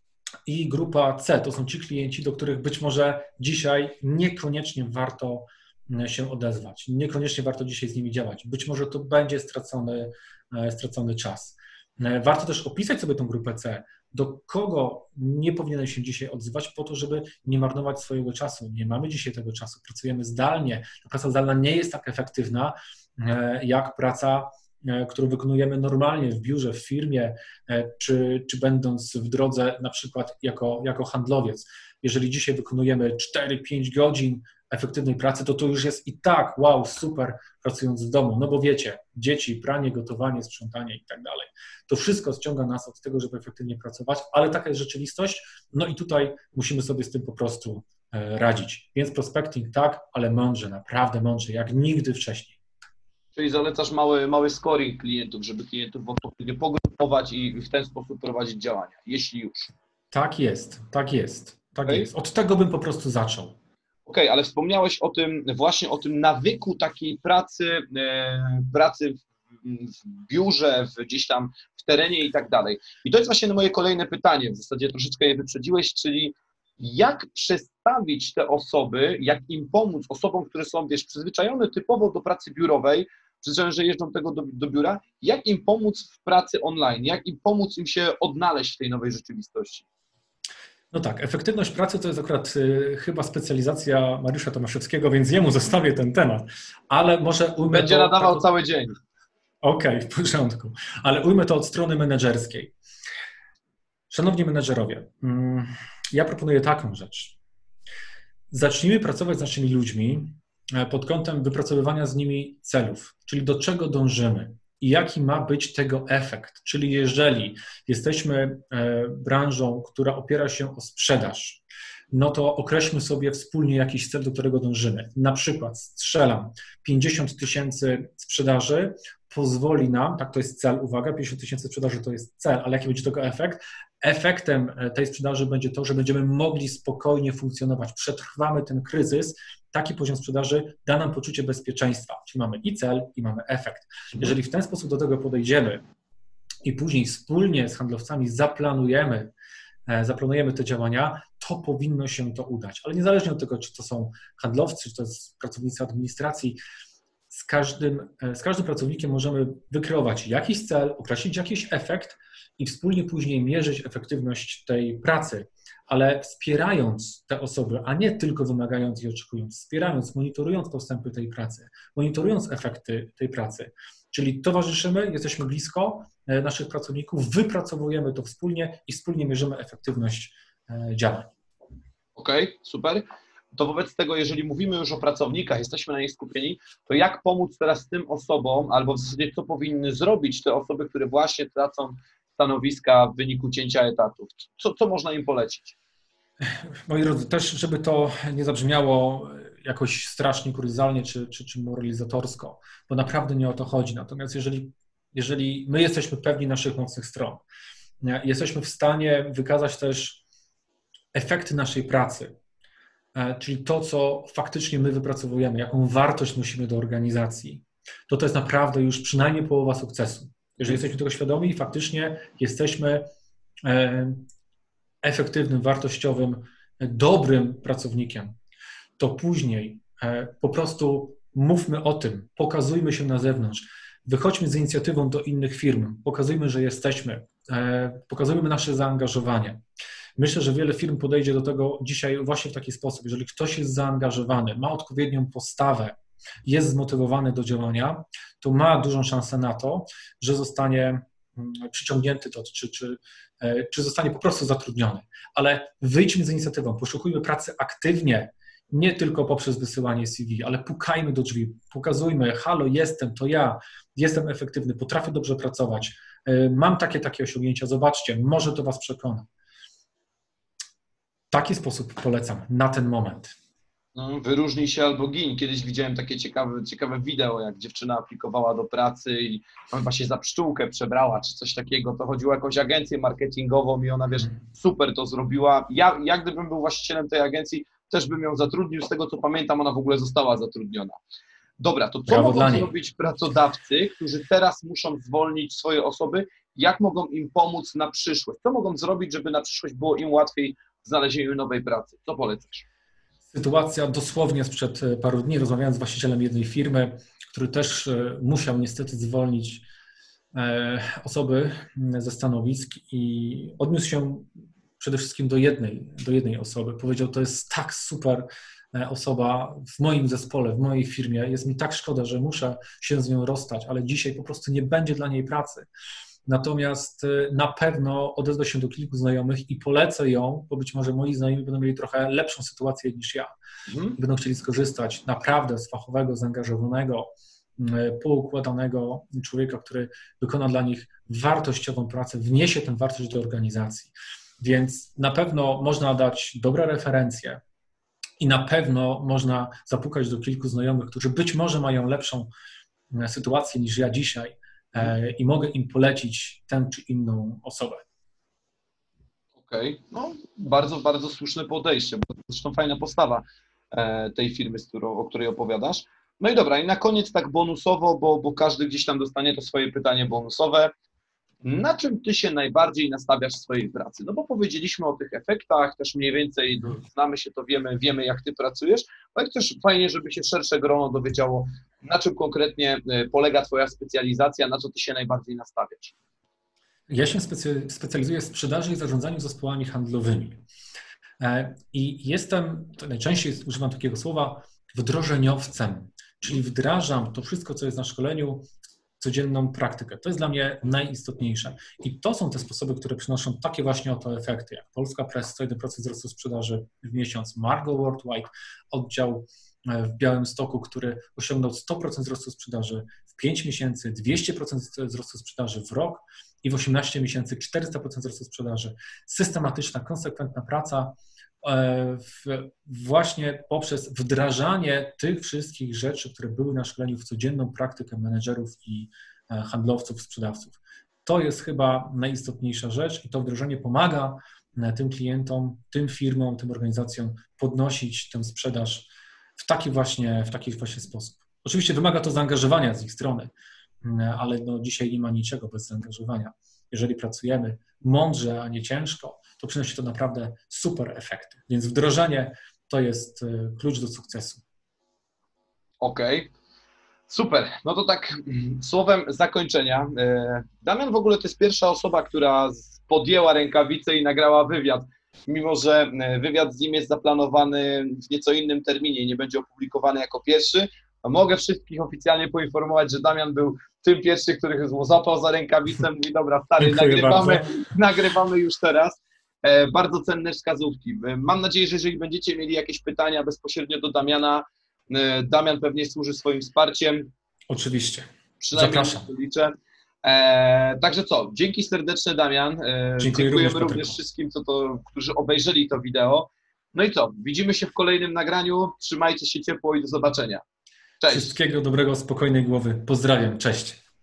I grupa C to są ci klienci, do których być może dzisiaj niekoniecznie warto e, się odezwać, niekoniecznie warto dzisiaj z nimi działać. Być może to będzie stracony, e, stracony czas. E, warto też opisać sobie tą grupę C, do kogo nie powinienem się dzisiaj odzywać, po to, żeby nie marnować swojego czasu. Nie mamy dzisiaj tego czasu, pracujemy zdalnie. Praca zdalna nie jest tak efektywna jak praca E, którą wykonujemy normalnie w biurze, w firmie, e, czy, czy będąc w drodze na przykład jako, jako handlowiec. Jeżeli dzisiaj wykonujemy 4-5 godzin efektywnej pracy, to to już jest i tak wow, super pracując w domu, no bo wiecie, dzieci, pranie, gotowanie, sprzątanie i tak dalej. To wszystko ściąga nas od tego, żeby efektywnie pracować, ale taka jest rzeczywistość, no i tutaj musimy sobie z tym po prostu e, radzić. Więc prospecting tak, ale mądrze, naprawdę mądrze, jak nigdy wcześniej. Czyli zalecasz mały, mały scoring klientów, żeby klientów odpowiednio pogrupować i w ten sposób prowadzić działania, jeśli już. Tak jest, tak jest, tak okay. jest. Od tego bym po prostu zaczął. Okej, okay, ale wspomniałeś o tym, właśnie o tym nawyku takiej pracy, e, pracy w, biurze, w, gdzieś tam w terenie i tak dalej. I to jest właśnie moje kolejne pytanie, w zasadzie troszeczkę je wyprzedziłeś, czyli jak przestawić te osoby, jak im pomóc osobom, które są, wiesz, przyzwyczajone typowo do pracy biurowej, przyzwyczajone, że jeżdżą tego do, do biura, jak im pomóc w pracy online, jak im pomóc im się odnaleźć w tej nowej rzeczywistości? No tak, efektywność pracy to jest akurat y, chyba specjalizacja Mariusza Tomaszewskiego, więc jemu zostawię ten temat, ale może ujmę Będzie nadawał tak... cały dzień. Okej, okay, w porządku, ale ujmę to od strony menedżerskiej. Szanowni menedżerowie, mm, ja proponuję taką rzecz. Zacznijmy pracować z naszymi ludźmi E, pod kątem wypracowywania z nimi celów, czyli do czego dążymy i jaki ma być tego efekt. Czyli jeżeli jesteśmy e, branżą, która opiera się o sprzedaż, no to określmy sobie wspólnie jakiś cel, do którego dążymy. Na przykład strzelam 50 tysięcy sprzedaży, pozwoli nam, tak to jest cel, uwaga, 50 tysięcy sprzedaży to jest cel, ale jaki będzie tego efekt? Efektem e, tej sprzedaży będzie to, że będziemy mogli spokojnie funkcjonować, przetrwamy ten kryzys, taki poziom sprzedaży da nam poczucie bezpieczeństwa, czyli mamy i cel, i mamy efekt. Mhm. Jeżeli w ten sposób do tego podejdziemy i później wspólnie z handlowcami zaplanujemy, e, zaplanujemy te działania, to powinno się to udać. Ale niezależnie od tego, czy to są handlowcy, czy to jest pracownicy administracji, z każdym, e, z każdym pracownikiem możemy wykreować jakiś cel, określić jakiś efekt i wspólnie później mierzyć efektywność tej pracy, ale wspierając te osoby, a nie tylko wymagając i oczekując, wspierając, monitorując postępy tej pracy, monitorując efekty tej pracy. Czyli towarzyszymy, jesteśmy blisko e, naszych pracowników, wypracowujemy to wspólnie i wspólnie mierzymy efektywność e, działań. Okej, okay, super to wobec tego, jeżeli mówimy już o pracownikach, jesteśmy na nich skupieni, to jak pomóc teraz tym osobom, albo w zasadzie co powinny zrobić te osoby, które właśnie tracą stanowiska w wyniku cięcia etatów? Co, co można im polecić? Moi drodzy, też żeby to nie zabrzmiało jakoś strasznie kuryzalnie czy, czy, czy moralizatorsko, bo naprawdę nie o to chodzi. Natomiast jeżeli, jeżeli my jesteśmy pewni naszych mocnych stron, jesteśmy w stanie wykazać też efekty naszej pracy, czyli to, co faktycznie my wypracowujemy, jaką wartość nosimy do organizacji, to to jest naprawdę już przynajmniej połowa sukcesu. Jeżeli jesteśmy tego świadomi i faktycznie jesteśmy e, efektywnym, wartościowym, dobrym pracownikiem, to później e, po prostu mówmy o tym, pokazujmy się na zewnątrz, wychodźmy z inicjatywą do innych firm, pokazujmy, że jesteśmy, pokazujmy nasze zaangażowanie. Myślę, że wiele firm podejdzie do tego dzisiaj właśnie w taki sposób. Jeżeli ktoś jest zaangażowany, ma odpowiednią postawę, jest zmotywowany do działania, to ma dużą szansę na to, że zostanie mm, przyciągnięty to, czy, czy, e, czy zostanie po prostu zatrudniony. Ale wyjdźmy z inicjatywą, poszukujmy pracy aktywnie, nie tylko poprzez wysyłanie CV, ale pukajmy do drzwi, pokazujmy, halo, jestem, to ja, jestem efektywny, potrafię dobrze pracować, e, mam takie, takie osiągnięcia, zobaczcie, może to Was przekona taki sposób polecam na ten moment. No, wyróżnij się albo gin. Kiedyś widziałem takie ciekawe, ciekawe wideo, jak dziewczyna aplikowała do pracy i chyba się za pszczółkę przebrała, czy coś takiego. To chodziło o jakąś agencję marketingową i ona, wiesz, super to zrobiła. Ja, jak gdybym był właścicielem tej agencji, też bym ją zatrudnił. Z tego, co pamiętam, ona w ogóle została zatrudniona. Dobra, to co Brawo mogą zrobić pracodawcy, którzy teraz muszą zwolnić swoje osoby? Jak mogą im pomóc na przyszłość? Co mogą zrobić, żeby na przyszłość było im łatwiej znalezieniu nowej pracy. Co polecasz? Sytuacja dosłownie sprzed e, paru dni, rozmawiając z właścicielem jednej firmy, który też e, musiał niestety zwolnić e, osoby ze stanowisk i odniósł się przede wszystkim do jednej, do jednej osoby. Powiedział, to jest tak super osoba w moim zespole, w mojej firmie. Jest mi tak szkoda, że muszę się z nią rozstać, ale dzisiaj po prostu nie będzie dla niej pracy. Natomiast y, na pewno odezwę się do kilku znajomych i polecę ją, bo być może moi znajomi będą mieli trochę lepszą sytuację niż ja. Mhm. Będą chcieli skorzystać naprawdę z fachowego, zaangażowanego, poukładanego człowieka, który wykona dla nich wartościową pracę, wniesie tę wartość do organizacji. Więc na pewno można dać dobre referencje i na pewno można zapukać do kilku znajomych, którzy być może mają lepszą sytuację niż ja dzisiaj i mogę im polecić tę czy inną osobę. Okej, okay. no bardzo, bardzo słuszne podejście, zresztą fajna postawa e, tej firmy, o której opowiadasz. No i dobra, i na koniec tak bonusowo, bo, bo każdy gdzieś tam dostanie to swoje pytanie bonusowe. Na czym ty się najbardziej nastawiasz w swojej pracy? No bo powiedzieliśmy o tych efektach, też mniej więcej znamy się, to wiemy, wiemy jak ty pracujesz, ale też fajnie, żeby się szersze grono dowiedziało, na czym konkretnie e, polega twoja specjalizacja, na co ty się najbardziej nastawiasz. Ja się specjalizuję w sprzedaży i zarządzaniu zespołami handlowymi. E, I jestem, najczęściej używam takiego słowa, wdrożeniowcem, czyli wdrażam to wszystko, co jest na szkoleniu codzienną praktykę. To jest dla mnie najistotniejsze. I to są te sposoby, które przynoszą takie właśnie oto efekty, jak Polska Press, 1% wzrostu sprzedaży w miesiąc, Margo Worldwide, oddział e, w Białym Stoku, który osiągnął 100% wzrostu sprzedaży w 5 miesięcy, 200% wzrostu sprzedaży w rok i w 18 miesięcy 400% wzrostu sprzedaży. Systematyczna, konsekwentna praca właśnie poprzez wdrażanie tych wszystkich rzeczy, które były na szkoleniu w codzienną praktykę menedżerów i e, handlowców, sprzedawców. To jest chyba najistotniejsza rzecz i to wdrożenie pomaga e, tym klientom, tym firmom, tym organizacjom podnosić tę sprzedaż w taki właśnie, w taki właśnie sposób. Oczywiście wymaga to zaangażowania z ich strony, ale no dzisiaj nie ma niczego bez zaangażowania. Jeżeli pracujemy mądrze, a nie ciężko, to przynosi to naprawdę super efekty. Więc wdrożenie to jest y, klucz do sukcesu. Okej. Okay. Super. No to tak mm, słowem zakończenia. E, Damian w ogóle to jest pierwsza osoba, która podjęła rękawice i nagrała wywiad, mimo że e, wywiad z nim jest zaplanowany w nieco innym terminie, nie będzie opublikowany jako pierwszy. Mogę wszystkich oficjalnie poinformować, że Damian był tym pierwszy, który złapał za rękawicę, mówi dobra stary, nagrywamy, nagrywamy już teraz. E, bardzo cenne wskazówki. E, mam nadzieję, że jeżeli będziecie mieli jakieś pytania bezpośrednio do Damiana, e, Damian pewnie służy swoim wsparciem. Oczywiście. Przynajmniej Zapraszam. liczę. E, także co, dzięki serdeczne Damian. Dziękujemy również, również wszystkim, co to, którzy obejrzeli to wideo. No i co, widzimy się w kolejnym nagraniu. Trzymajcie się ciepło i do zobaczenia. Cześć. Wszystkiego dobrego, spokojnej głowy. Pozdrawiam. Cześć.